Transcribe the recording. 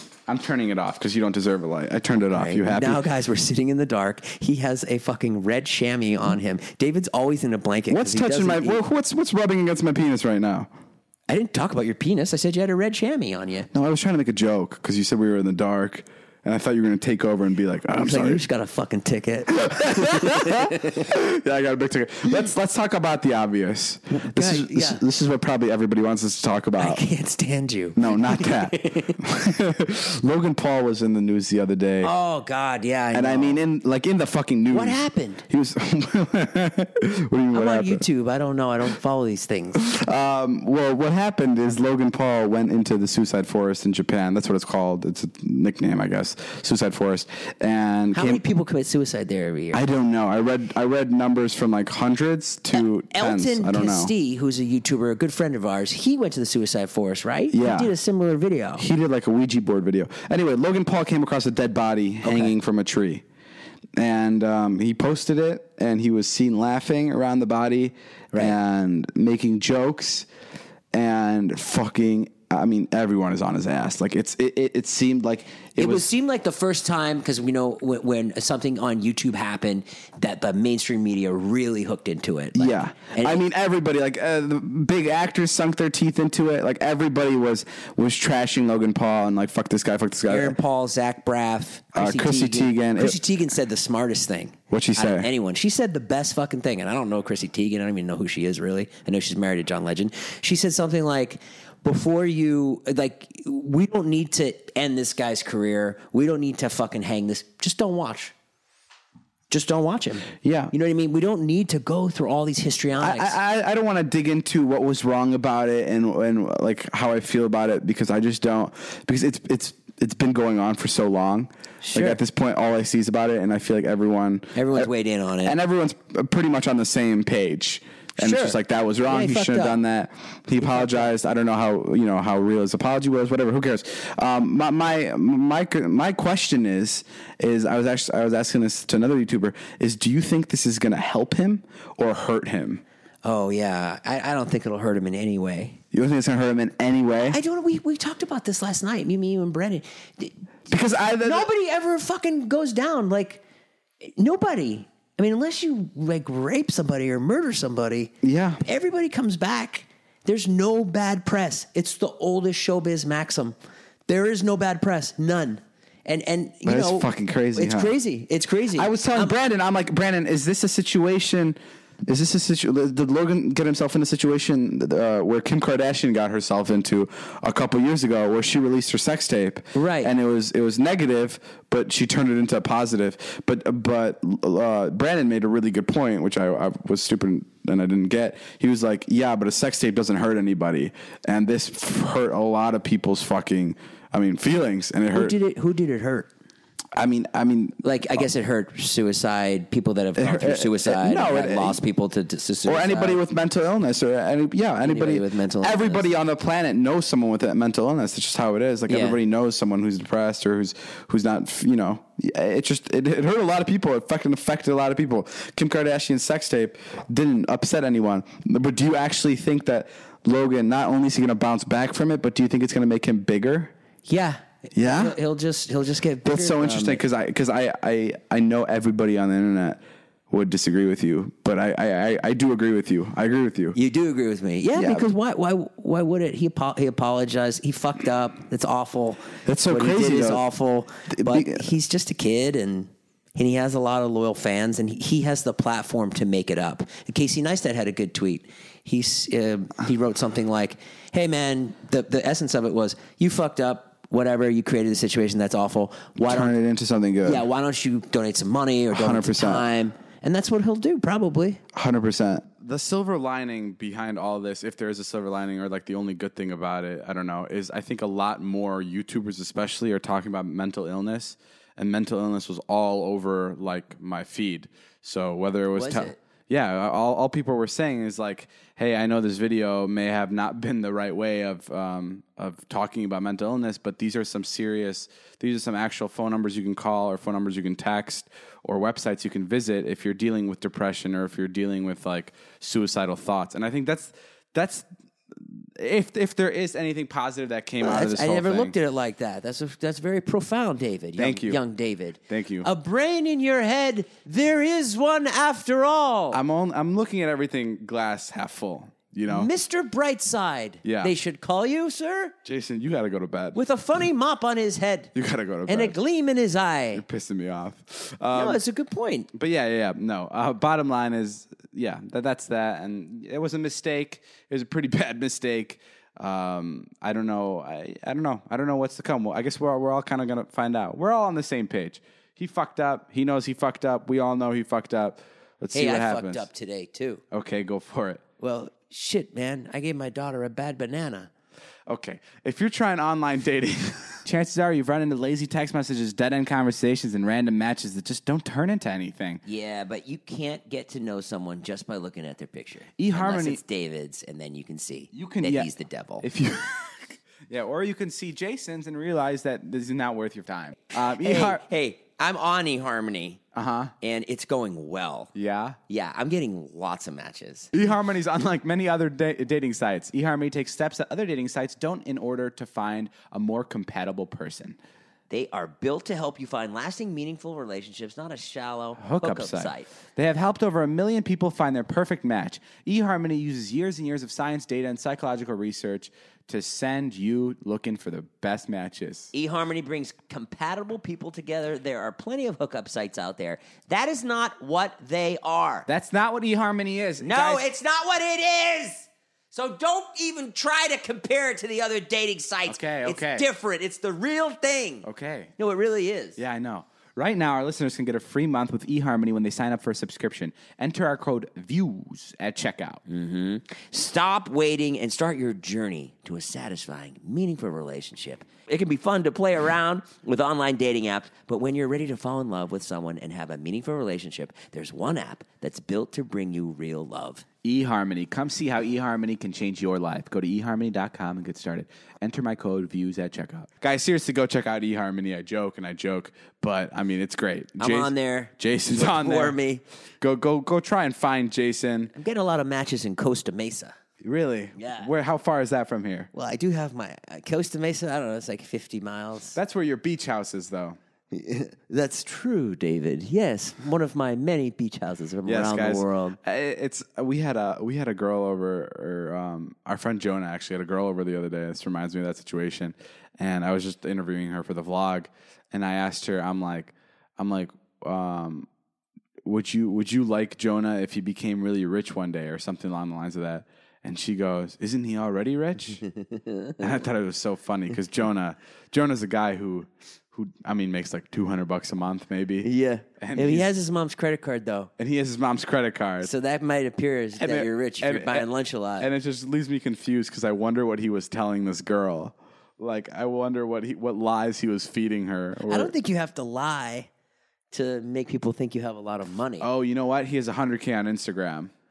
I'm turning it off because you don't deserve a light. I turned it off. Right? You happy? Now, guys, we're sitting in the dark. He has a fucking red chamois on him. David's always in a blanket. 'cause what's he touching my? doesn't eat. What's what's rubbing against my penis right now? I didn't talk about your penis. I said you had a red chamois on you. No, I was trying to make a joke because you said we were in the dark, and I thought you were going to take over and be like, "I'm It's like, sorry, you just got a fucking ticket. yeah, I got a big ticket." Let's let's talk about the obvious. This is God, this, yeah. this is what probably everybody wants us to talk I about. can't stand you. No, not that. Logan Paul was in the news the other day. Oh God, yeah. I and I know. mean, in like in the fucking news. What happened? He was. what do you mean? I'm what on happened? YouTube. I don't know. I don't follow these things. Um, well, what happened is Logan Paul went into the suicide forest in Japan. That's what it's called. It's a nickname, I guess. Suicide forest. And How came- many people commit suicide there every year? I don't know. I read I read numbers from like hundreds to tens. Elton I don't know. Castee, who's a YouTuber, a good friend of ours, he went to the suicide forest, right? Yeah. He did a similar video. He did like a Ouija board video. Anyway, Logan Paul came across a dead body hanging from a tree, and um, he posted it. And he was seen laughing around the body and making jokes and fucking I mean, everyone is on his ass. Like it's it, it, it seemed like it, It, would was seem like the first time because we know when, when something on YouTube happened that the mainstream media really hooked into it. Like, Yeah, and I mean everybody. Like uh, the big actors sunk their teeth into it. Like everybody was was trashing Logan Paul and like fuck this guy, fuck this guy. Aaron Paul, Zach Braff, Chrissy, Uh, Chrissy Teigen. Chrissy Teigen said the smartest thing. What'd she out of say? Anyone? She said the best fucking thing, and I don't know Chrissy Teigen. I don't even know who she is really. I know she's married to John Legend. She said something like, "Before you like, we don't need to end this guy's career. We don't need to fucking hang this. Just don't watch." Just don't watch him. Yeah. you know what I mean. We don't need to go through all these histrionics. I, I, I don't want to dig into what was wrong about it and and like how I feel about it because I just don't because it's it's it's been going on for so long. Sure. Like at this point, all I see is about it, and I feel like everyone Everyone's e- weighed in on it. and everyone's pretty much on the same page. And Sure. it's just like that was wrong. Yeah, he he fucked shouldn't have up. done that. He apologized. I don't know how you know how real his apology was. Whatever. Who cares? Um, my my my my question is is I was actually I was asking this to another YouTuber is do you think this is going to help him or hurt him? oh yeah, I, I don't think it'll hurt him in any way. You don't think it's gonna hurt him in any way? I don't. We we talked about this last night. Me, me, you, and Brennan. because I the, nobody ever fucking goes down like nobody i mean unless you like rape somebody or murder somebody Yeah. everybody comes back there's no bad press it's the oldest showbiz maxim there is no bad press none and and you That is know fucking crazy, it's huh? crazy it's crazy I was telling Um, Brandon, I'm like, Brandon, is this a situation? Is this a situation? Did Logan get himself in a situation uh, where Kim Kardashian got herself into a couple years ago, where she released her sex tape, Right. And it was it was negative, but she turned it into a positive. But but uh, Brandon made a really good point, which I, I was stupid and I didn't get. He was like, "Yeah, but a sex tape doesn't hurt anybody, and this f- hurt a lot of people's fucking, I mean, feelings, and it who hurt. did it who did it hurt I mean, I mean, like I guess it hurt suicide people that have gone through hurt- uh, suicide, no, no, it- lost people to, to suicide, or anybody with mental illness or any yeah uh, anybody, Anybody with mental illness. everybody on the planet knows someone with that mental illness it's just how it is like Yeah. everybody knows someone who's depressed or who's who's not you know it just it, it hurt a lot of people it fucking affected a lot of people kim kardashian's sex tape didn't upset anyone but do you actually think that logan not only is he going to bounce back from it but do you think it's going to make him bigger yeah, Yeah? He'll, he'll just he'll just get bigger that's so from interesting because I because I, I I know everybody on the internet would disagree with you, but I I, I, I do agree with you. I agree with you. You do agree with me, yeah? Yeah. Because why? Why? Why would it? He apo- he apologized. He fucked up. That's awful. That's so what He crazy, did is though. awful. Th- But be- he's just a kid, and and he has a lot of loyal fans, and he, he has the platform to make it up. Casey Neistat had a good tweet. He's uh, he wrote something like, "Hey man, the the essence of it was you fucked up." Whatever you created a situation that's awful. Why turn don't it into something good. yeah? Why don't you donate some money or donate some 100%. time? And that's what he'll do probably. hundred percent. The silver lining behind all this, if there is a silver lining, or like the only good thing about it, I don't know, is I think a lot more YouTubers, especially, are talking about mental illness, and mental illness was all over like my feed. So whether it was, Was te- it? yeah, all, all people were saying is like, hey, I know this video may have not been the right way of um, of talking about mental illness, but these are some serious, these are some actual phone numbers you can call or phone numbers you can text or websites you can visit if you're dealing with depression or if you're dealing with like suicidal thoughts. And I think that's that's if if there is anything positive that came out of this That's- I whole never thing. looked at it like that. That's a, that's very profound, David. Young, Thank you. young David. Thank you. A brain in your head. There is one after all, I'm on, I'm looking at everything glass half full. You know, Mister Brightside. Yeah. they should call you, sir, Jason, you got to go to bed. with a funny mop on his head you got to go to and a bed. gleam in his eye. Pissing me off. Um, no, it's a good point. But yeah, yeah, yeah. No. Uh, bottom line is, yeah, that, that's that. And it was a mistake. It was a pretty bad mistake. Um, I don't know. I, I don't know. I don't know what's to come. Well, I guess we're, we're all kind of going to find out. We're all on the same page. He fucked up. He knows he fucked up. We all know he fucked up. Let's see Hey, what I happens. fucked up today too. Okay, go for it. Well, shit, man. I gave my daughter a bad banana. Okay. If you're trying online dating, chances are you've run into lazy text messages, dead end conversations, and random matches that just don't turn into anything. Yeah, but you can't get to know someone just by looking at their picture. eHarmony- Unless it's David's, and then you can see E you can that yeah, he's the devil. if you yeah or you can see jason's and realize that this is not worth your time um, Hey, eHar- hey, I'm on eHarmony. Uh huh. And it's going well. Uh-huh. Yeah. Yeah, I'm getting lots of matches. eHarmony's unlike many other da- dating sites. eHarmony takes steps that other dating sites don't in order to find a more compatible person. They are built to help you find lasting, meaningful relationships, not a shallow Hookup, site. They have helped over a million people find their perfect match. eHarmony uses years and years of science, data, and psychological research to send you looking for the best matches. eHarmony E brings compatible people together. There are plenty of hookup sites out there. That is not what they are. That's not what eHarmony is. no, Guys, it's not what it is. So don't even try to compare it to the other dating sites. Okay, okay. It's different. It's the real thing. Okay. No, it really is. Yeah, I know. Right now, our listeners can get a free month with eHarmony when they sign up for a subscription. Enter our code VIEWS at checkout. Stop waiting and start your journey to a satisfying, meaningful relationship. It can be fun to play around with online dating apps, but when you're ready to fall in love with someone and have a meaningful relationship, there's one app that's built to bring you real love. eHarmony. Come see how eHarmony can change your life. Go to eHarmony.com and get started. Enter my code VIEWS at checkout. Guys, seriously, go check out eHarmony. I joke and I joke, but I mean, it's great. I'm on there. Jason's Look on for there. me. Go, go, go try and find Jason. I'm getting a lot of matches in Costa Mesa. Really? Yeah. Where, how far is that from here? Well, I do have my uh, Costa Mesa. I don't know. It's like 50 miles. That's where your beach house is, though. That's true, David. Yes, one of my many beach houses from Yes, around guys. the world. Uh, It's we had a we had a girl over, or um, our friend Jonah actually had a girl over the other day. This reminds me of that situation, and I was just interviewing her for the vlog, and I asked her, I'm like, I'm like, um, would you would you like Jonah if he became really rich one day or something along the lines of that? And she goes, "Isn't he already rich?" and I thought it was so funny because Jonah Jonah's a guy who who I mean makes like two hundred bucks a month maybe. Yeah. and, he he's- has his mom's credit card, though. and he has his mom's credit card. So that might appear as that it- you're rich if and- you're buying and- lunch a lot. And it just leaves me confused because I wonder what he was telling this girl. Like I wonder what he what lies he was feeding her. Or, I don't think you have to lie to make people think you have a lot of money. Oh, Oh, you know what? He has 100k on Instagram,